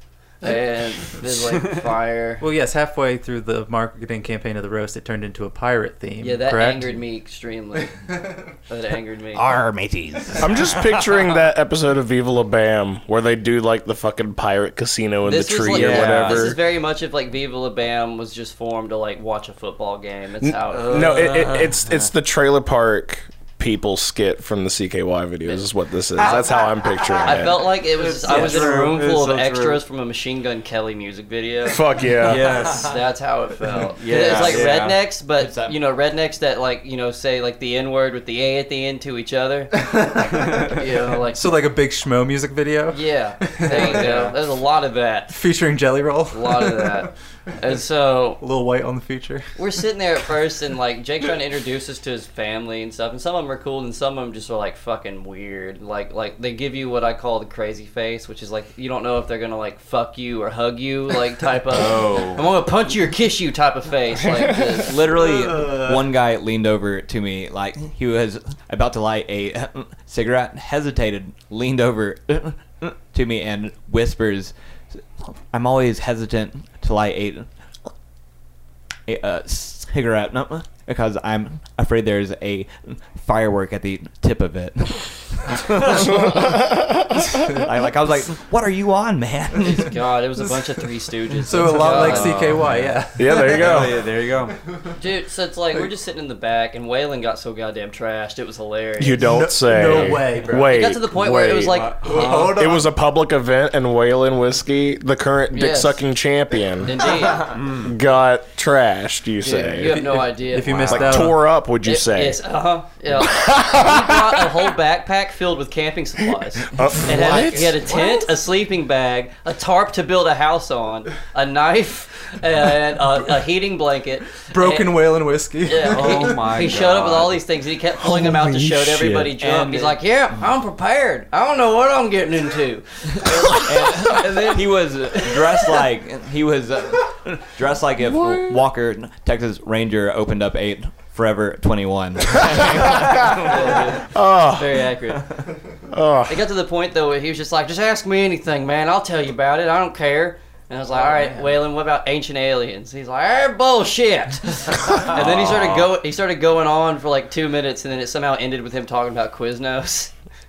and there's like fire. Well, yes, halfway through the marketing campaign of the roast, it turned into a pirate theme. Yeah, that correct? angered me extremely. That angered me. Arr, mateys. I'm just picturing that episode of Viva La Bam where they do like the fucking pirate casino in This the was tree like, or Yeah. whatever. This is very much if like Viva La Bam was just formed to like watch a football game. That's how. it- uh, no, it, it, it's it's the trailer park people skit from the CKY videos is what this is. That's how I'm picturing it. I felt like it was. I was in a true. room It's full so of true. extras from a Machine Gun Kelly music video. Fuck yeah. Yes. That's how it felt. Yeah, it's like yeah. rednecks, It's but that- you know, rednecks that like you know say like the N word with the A at the end to each other. you know, like So, like a big schmo music video yeah, there you go. There's a lot of that. featuring Jelly Roll. A lot of that. And so Little White on the feature. we're sitting there at first, and like Jake's trying to introduce us to his family and stuff. And some of them are cool, and some of them just are like fucking weird. Like like they give you what I call the crazy face, which is like you don't know if they're gonna like fuck you or hug you, like type of I'm gonna punch you or kiss you type of face. Like this. Literally, one guy leaned over to me like he was about to light a cigarette, hesitated, leaned over to me, and whispers, "I'm always hesitant to light a, a uh, cigarette no, because I'm afraid there's a firework at the tip of it." I, like I was like, "What are you on, man?" God, it was a bunch of Three Stooges. So, a lot like God. CKY, yeah. Yeah, there you Oh, go. yeah, there you go. Dude, so it's like we're just sitting in the back, and Waylon got so goddamn trashed. It was hilarious. You don't say. no way, bro. Wait. It got to the point where it was wait. like, It was a public event, and Whalen Whiskey, the current dick Yes. sucking champion, indeed, got trashed. You say you have no idea. If you missed like out, on- tore up? Would you It- say? Yes, uh huh. Yeah. he brought a whole backpack filled with camping supplies. Uh, It had a, what? he had a tent, a sleeping bag, a tarp to build a house on, a knife, and a, a heating blanket. broken whale and whiskey. Yeah, Oh he, my He showed up with God. all these things, and he kept pulling them out to Holy show to shit. everybody. Jim, And he's it- like, "Yeah, I'm prepared. I don't know what I'm getting into." and then he was dressed like he was uh, dressed like if Walker Texas Ranger opened up eight Forever 21. Very accurate. Ugh. It got to the point though where he was just like, "Just ask me anything, man. I'll tell you about it. I don't care." And I was like, "All right, Waylon, what about ancient aliens?" He's like, "Ah, bullshit." and then he started go he started going on for like two minutes, and then it somehow ended with him talking about Quiznos.